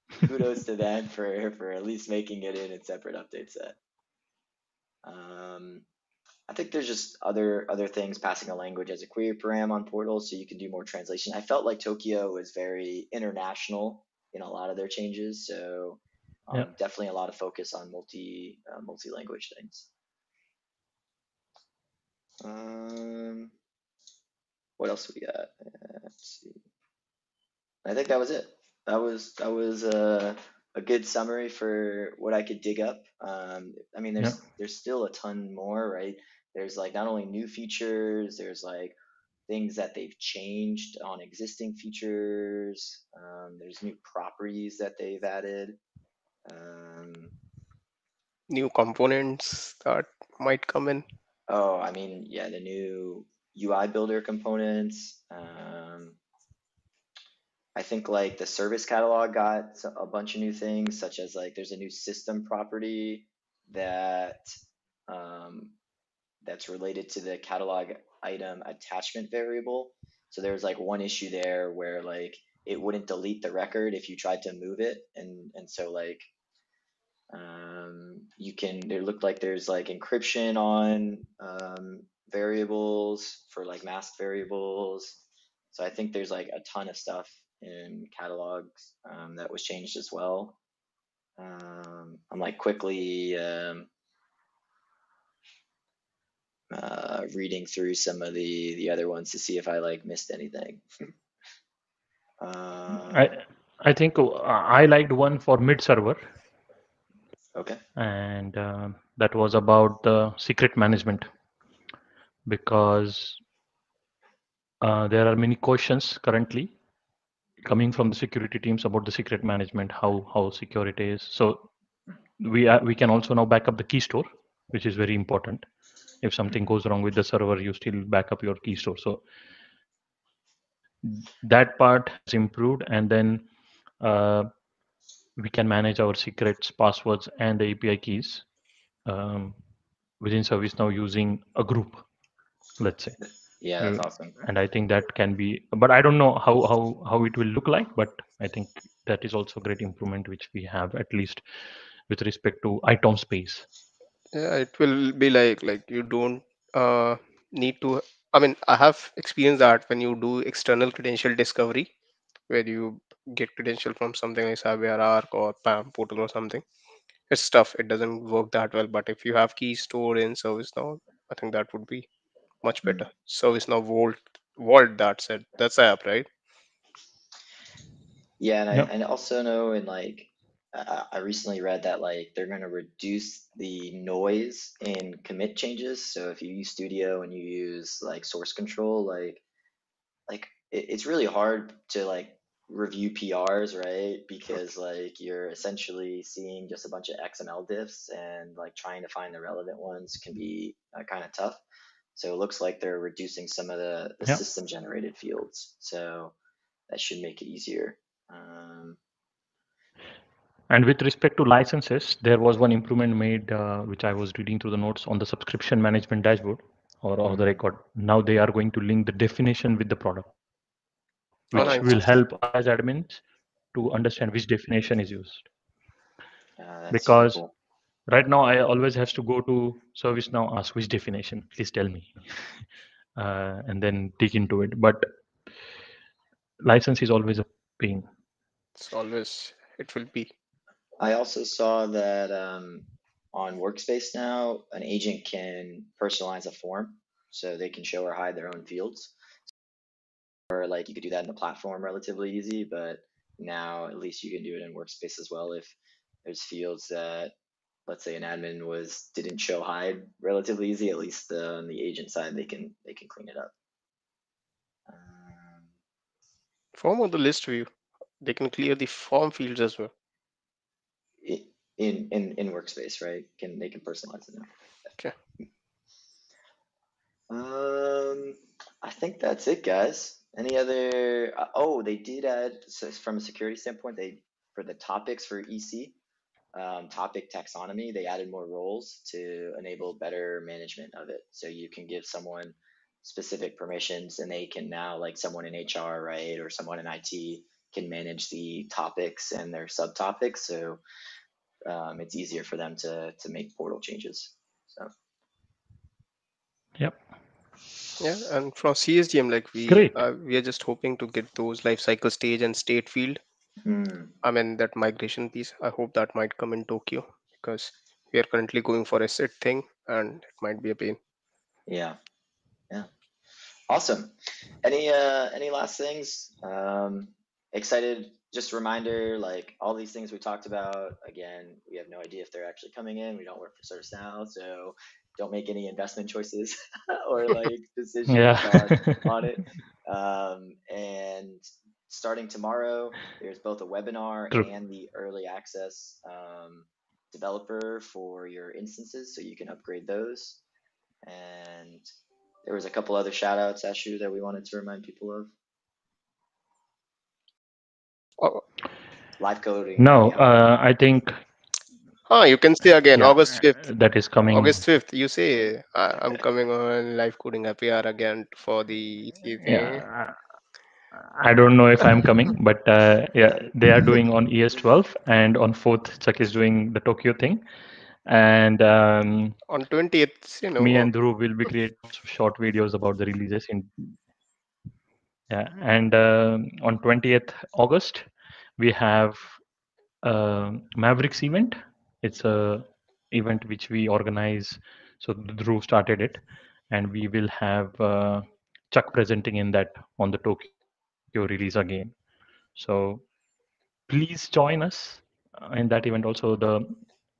kudos to them for for at least making it in a separate update set. Um, I think there's just other other things passing a language as a query param on Portal, so you can do more translation. I felt like Tokyo was very international in a lot of their changes, so um, Yeah. definitely a lot of focus on multi uh, multi language things. Um, what else we got? Uh, let's see. I think that was it. That was that was a a good summary for what I could dig up. Um, I mean, Yeah. there's there's still a ton more, right? There's like not only new features, there's like things that they've changed on existing features. Um, there's new properties that they've added. Um, New components that might come in. oh, I mean, yeah, the new UI builder components. Um, I think like the service catalog got a bunch of new things, such as like there's a new system property that um, that's related to the catalog item attachment variable. So there's like one issue there where like it wouldn't delete the record if you tried to move it, and and so like um, you can there looked like there's like encryption on um, variables for like masked variables. So I think there's like a ton of stuff in catalogs um, that was changed as well. Um, I'm like quickly um, uh, reading through some of the the other ones to see if I like missed anything. um, I I think uh, I liked one for mid server, okay. and um that was about the secret management because uh, there are many questions currently coming from the security teams about the secret management, how how secure it is. So we are, we can also now back up the key store, which is very important. If something goes wrong with the server, you still back up your key store. So that part has improved, and then uh, we can manage our secrets, passwords, and the API keys um, within ServiceNow using a group, let's say. Yeah, that's Uh, awesome. and I think that can be, but I don't know how how how it will look like. But I think that is also a great improvement which we have at least with respect to ITOM space. Yeah, it will be like like you don't uh, need to. I mean, I have experienced that when you do external credential discovery, where you get credential from something like CyberArk or PAM portal or something. It's tough. It doesn't work that well. But if you have keys stored in ServiceNow, I think that would be much Mm. better. ServiceNow Vault, Vault. That said, that's the app, right? Yeah, and I and also know in like I I recently read that like they're going to reduce the noise in commit changes. So if you use Studio and you use like source control, like like it, it's really hard to like review PRs, right? Because like you're essentially seeing just a bunch of XML diffs and like trying to find the relevant ones can be uh, kind of tough. So it looks like they're reducing some of the, the Yeah. system generated fields. So that should make it easier. Um, And with respect to licenses, there was one improvement made, uh, which I was reading through the notes on the subscription management dashboard or, or the record. Now they are going to link the definition with the product, Oh, which nice. will help us as admins to understand which definition is used. uh, that's super Because cool. Right now I always have to go to ServiceNow, ask which definition, please tell me, uh, and then dig into it. But license is always a pain. It's always it will be. I also saw that um, on Workspace now, an agent can personalize a form, so they can show or hide their own fields. Or like you could do that in the platform relatively easy, but now at least you can do it in Workspace as well if there's fields that let's say an admin was didn't show hide relatively easy. At least uh, on the agent side, they can they can clean it up. Um, Form on the list view. They can clear the form fields as well. in in in Workspace, right? Can they can personalize it now? Okay. Um, I think that's it, guys. Any other? uh, Oh, they did add so from a security standpoint. They for the topics for EC, um, topic taxonomy. They added more roles to enable better management of it. So you can give someone specific permissions, and they can now, like someone in HR, right, or someone in IT, can manage the topics and their subtopics. So um, it's easier for them to to make portal changes. So Yep. Yeah, and from CSDM, like we Great. uh, we are just hoping to get those life cycle stage and state field. Hmm, I mean that migration piece. I hope that might come in Tokyo because we are currently going for a set thing and it might be a pain. yeah, yeah, awesome. Any uh any last things? Um, excited. Just a reminder, like all these things we talked about. Again, we have no idea if they're actually coming in. We don't work for ServiceNow, so don't make any investment choices or like decisions Yeah. on, on it. Um, and starting tomorrow, there's both a webinar True. and the early access um, developer for your instances, so you can upgrade those. And there was a couple other shout outs, Ashu, that we wanted to remind people of. Oh, Live coding. No, yeah. uh, I think ah, you can see again yeah, August uh, fifth. that is coming. August fifth. You see, uh, I'm coming on live coding APR again for the EC. Yeah, I don't know if I'm coming, but uh, yeah, they are doing on ES12 and on 4th, Chuck is doing the Tokyo thing. And um, On twentieth, you know. me uh, and Dhruv will be creating short videos about the releases in yeah and um on 20th august we have uh, mavericks event it's a event which we organize so Dhruv started it and we will have uh, chuck presenting in that on the tokyo release again so please join us in that event also the